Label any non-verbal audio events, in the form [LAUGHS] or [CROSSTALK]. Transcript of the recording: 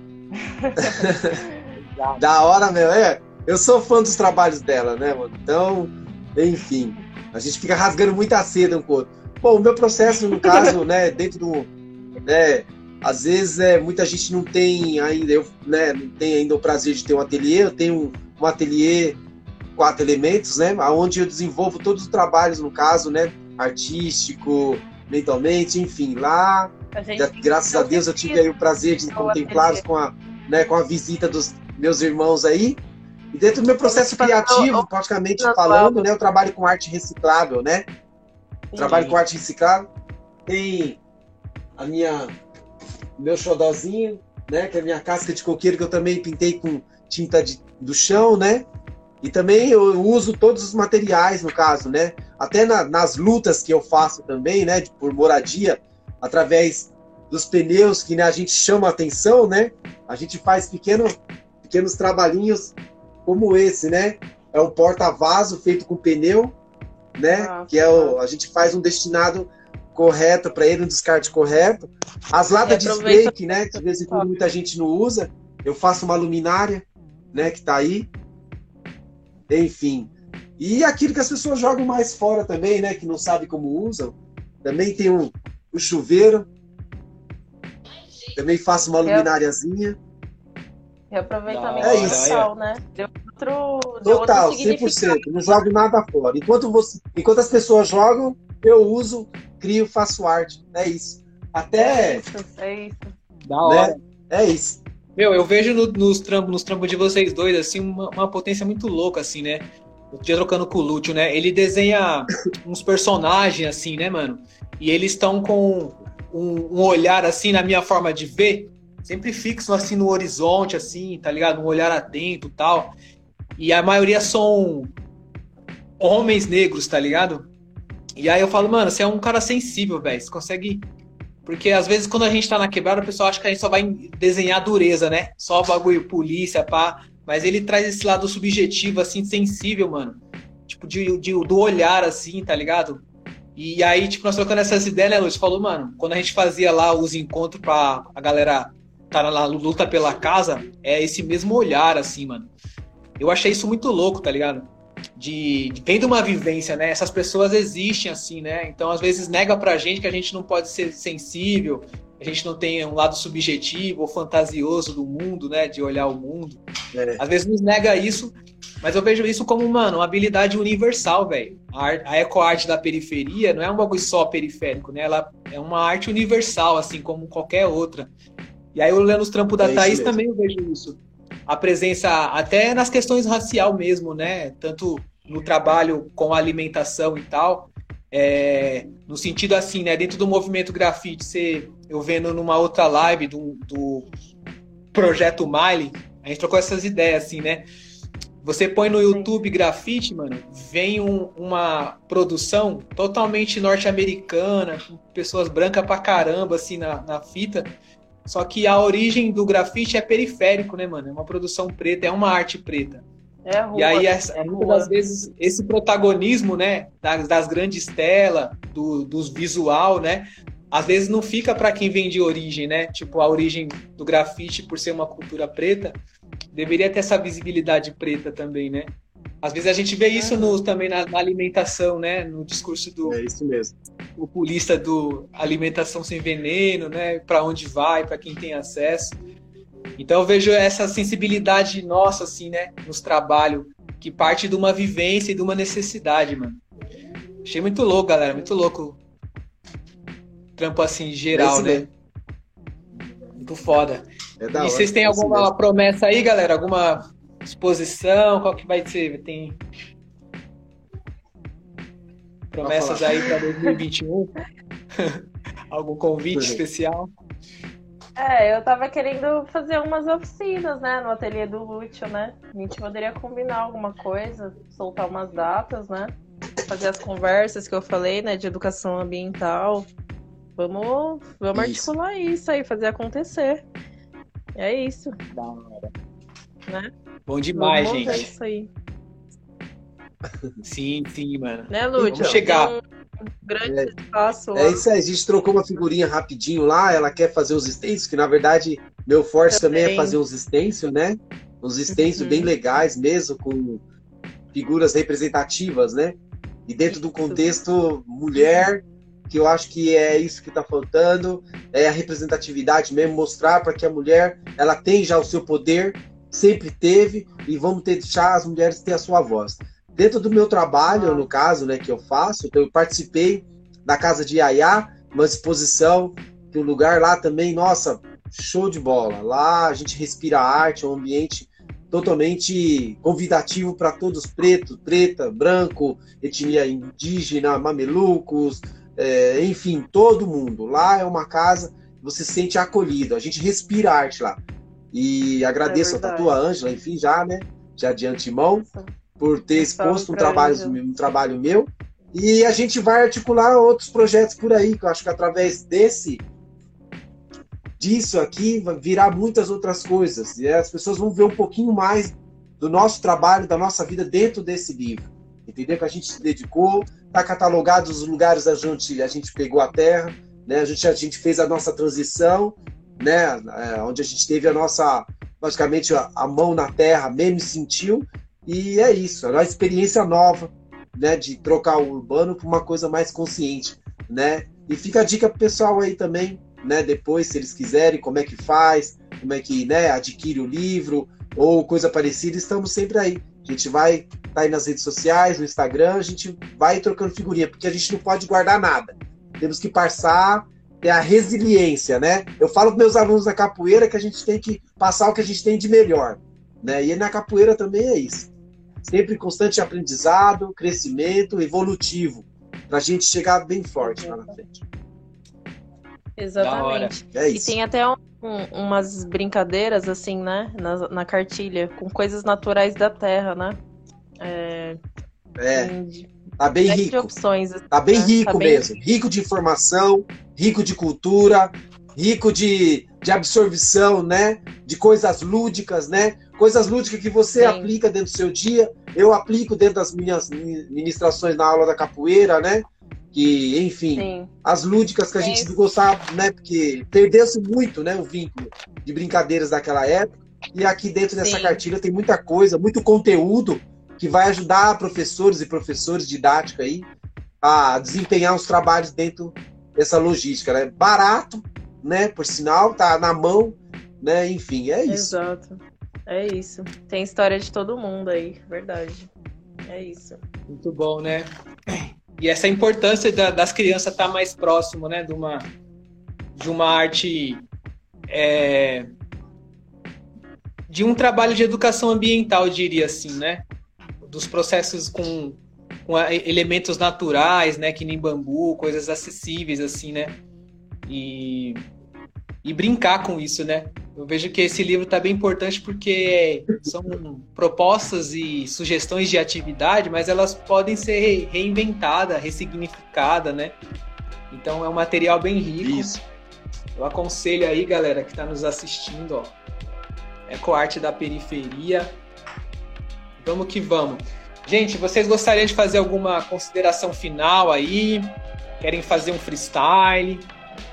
[LAUGHS] da hora, meu. É, eu sou fã dos trabalhos dela, né, mano? Então, enfim. A gente fica rasgando muita seda um com o outro. Bom, o meu processo, no caso, [LAUGHS] né, dentro do. Né, às vezes é, muita gente não tem ainda, eu né, não tem ainda o prazer de ter um ateliê, eu tenho um, ateliê quatro elementos, né? Onde eu desenvolvo todos os trabalhos, no caso, né? Artístico, mentalmente, enfim, lá graças a Deus eu tive aí o prazer de contemplá-los com a, né, com a visita dos meus irmãos aí. E dentro do meu processo criativo, praticamente falando, né, eu trabalho com arte reciclável, né? Trabalho com arte reciclável. Tem a minha meu xodózinho, né, que é a minha casca de coqueiro que eu também pintei com tinta de, do chão, né? E também eu uso todos os materiais, no caso, né? Até na, nas lutas que eu faço também, né? Por moradia, através dos pneus que né, a gente chama atenção, né? A gente faz pequeno, pequenos trabalhinhos como esse, né? É um porta-vaso feito com pneu, né? Ah, que é o, a gente faz um destinado correto para ele, um descarte correto. As latas de steak, né? Que de vez em quando muita gente não usa. Eu faço uma luminária, né? Que tá aí. Enfim. E aquilo que as pessoas jogam mais fora também, né? Que não sabe como usam. Também tem um, o chuveiro. Também faço uma lumináriazinha. Reaproveitamento é isso. total, né? Deu outro, total, outro 100%. Não jogo nada fora. Enquanto, você, enquanto as pessoas jogam, eu uso, crio, faço arte. É isso. Até. É isso. É isso. Da hora. Né? É isso. Meu, eu vejo no, nos trampos nos trampos de vocês dois, assim, uma, uma potência muito louca, assim, né? Eu tinha trocando com o Lúcio, né? Ele desenha uns personagens, assim, né, mano? E eles estão com um, um, olhar assim na minha forma de ver, sempre fixo assim no horizonte, assim, tá ligado? Um olhar atento tal. E a maioria são homens negros, tá ligado? E aí eu falo, mano, você é um cara sensível, velho. Você consegue. Porque às vezes quando a gente tá na quebrada, o pessoal acha que a gente só vai desenhar dureza, né? Só bagulho polícia, pá. Mas ele traz esse lado subjetivo, assim, sensível, mano. Tipo, de, de, do olhar, assim, tá ligado? E aí, tipo, nós trocando essas ideias, né, Luiz? Falou, mano, quando a gente fazia lá os encontros pra a galera tá na luta pela casa, é esse mesmo olhar, assim, mano. Eu achei isso muito louco, tá ligado? De, de tendo uma vivência, né? Essas pessoas existem, assim, né? Então, às vezes, nega pra gente que a gente não pode ser sensível, a gente não tem um lado subjetivo ou fantasioso do mundo, né? De olhar o mundo. É. Às vezes nos nega isso, mas eu vejo isso como, mano, uma habilidade universal, velho. A, a ecoarte da periferia não é um bagulho só periférico, né? Ela é uma arte universal, assim como qualquer outra. E aí, lendo os trampos da é Thaís também eu vejo isso. A presença, até nas questões racial mesmo, né? Tanto no trabalho com alimentação e tal. É, no sentido assim, né? Dentro do movimento grafite, você, eu vendo numa outra live do, do projeto Miley, a gente trocou essas ideias, assim, né? Você põe no YouTube grafite, mano, vem um, uma produção totalmente norte-americana, com pessoas brancas pra caramba, assim, na, na fita. Só que a origem do grafite é periférico, né, mano? É uma produção preta, é uma arte preta. É rua, e aí, essa, é muitas das vezes, esse protagonismo, né, das, das grandes telas, do, dos visual, né, às vezes não fica para quem vem de origem, né? Tipo, a origem do grafite, por ser uma cultura preta, deveria ter essa visibilidade preta também, né? Às vezes a gente vê isso no, também na, na, alimentação, né? No discurso do é isso mesmo. populista do alimentação sem veneno, né? Para onde vai, para quem tem acesso. Então eu vejo essa sensibilidade nossa, assim, né? Nos trabalhos, que parte de uma vivência e de uma necessidade, mano. Achei muito louco, galera, muito louco trampo assim geral, Esse né? Mesmo. Muito foda. É e vocês têm alguma mesmo. promessa aí, galera? Alguma exposição? Qual que vai ser? Tem promessas aí para 2021? [LAUGHS] Algum convite especial? É, eu tava querendo fazer umas oficinas, né, no ateliê do Lúcio, né? A gente poderia combinar alguma coisa, soltar umas datas, né? Fazer as conversas que eu falei, né, de educação ambiental, Vamos, vamos isso. articular isso aí, fazer acontecer. É isso. Da hora. Né? Bom demais, vamos gente. isso aí. Sim, sim, mano. Né, Lúcio? Vamos chegar. Um grande é, espaço. É isso aí, a gente trocou uma figurinha rapidinho lá, ela quer fazer os stencils, que na verdade meu forte também, também é fazer uns stencils, né? Uns stencils uhum. bem legais mesmo, com figuras representativas, né? E dentro do contexto mulher, que eu acho que é isso que está faltando, é a representatividade mesmo, mostrar para que a mulher ela tem já o seu poder, sempre teve, e vamos deixar as mulheres ter a sua voz. Dentro do meu trabalho, no caso, né, que eu faço, eu participei da Casa de Iaiá, uma exposição, que um lugar lá também, nossa, show de bola. Lá a gente respira arte, é um ambiente totalmente convidativo para todos, preto, preta, branco, etnia indígena, mamelucos, é, enfim, todo mundo. Lá é uma casa você se sente acolhido. A gente respira arte lá. E agradeço é a tua Ângela, enfim, já, né? Já de antemão, por ter exposto um trabalho, um trabalho meu. E a gente vai articular outros projetos por aí, que eu acho que através desse disso aqui vai virar muitas outras coisas. E as pessoas vão ver um pouquinho mais do nosso trabalho, da nossa vida dentro desse livro. Entendeu? Que a gente se dedicou, está catalogado os lugares onde a gente pegou a terra, né? A gente, a gente fez a nossa transição, né? É, onde a gente teve a nossa, logicamente, a, a, mão na terra, mesmo sentiu, e é isso, é uma experiência nova, né? De trocar o urbano por uma coisa mais consciente, né? E fica a dica pro pessoal aí também, né? Depois, se eles quiserem, como é que faz, como é que, né? Adquire o livro ou coisa parecida, estamos sempre aí. A gente vai tá aí nas redes sociais, no Instagram, a gente vai trocando figurinha, porque a gente não pode guardar nada. Temos que passar é a resiliência, né? Eu falo para meus alunos da capoeira que a gente tem que passar o que a gente tem de melhor, né? E na capoeira também é isso. Sempre constante aprendizado, crescimento evolutivo, para a gente chegar bem forte lá na frente. Exatamente. É e tem até um, umas brincadeiras assim, né, na, na cartilha, com coisas naturais da terra, né? É. é. Tá bem rico. Opções, assim, tá bem né? rico tá mesmo. Bem... Rico de informação, rico de cultura, rico de, de absorção, né? De coisas lúdicas, né? Coisas lúdicas que você Sim. aplica dentro do seu dia. Eu aplico dentro das minhas ministrações na aula da capoeira, né? Que, enfim, Sim. as lúdicas que a gente gostava, né? Porque perdeu-se muito, né? O vínculo de brincadeiras daquela época. E aqui dentro dessa Sim. cartilha tem muita coisa, muito conteúdo que vai ajudar professores e professores didáticos aí a desempenhar os trabalhos dentro dessa logística, né? Barato, né? Por sinal, tá na mão, né? Enfim, é isso. Exato. É isso. Tem história de todo mundo aí, verdade. É isso. Muito bom, né? E essa importância da, das crianças estar tá mais próximo, né? De uma, de uma arte. É, de um trabalho de educação ambiental, diria assim, né? dos processos com, com elementos naturais, né, que nem bambu, coisas acessíveis assim, né? E, e brincar com isso, né? Eu vejo que esse livro está bem importante porque são propostas e sugestões de atividade, mas elas podem ser reinventadas, ressignificadas, né? Então é um material bem rico. Isso. Eu aconselho aí, galera, que está nos assistindo, ó. Ecoarte da Periferia. Vamos que vamos. Gente, vocês gostariam de fazer alguma consideração final aí? Querem fazer um freestyle?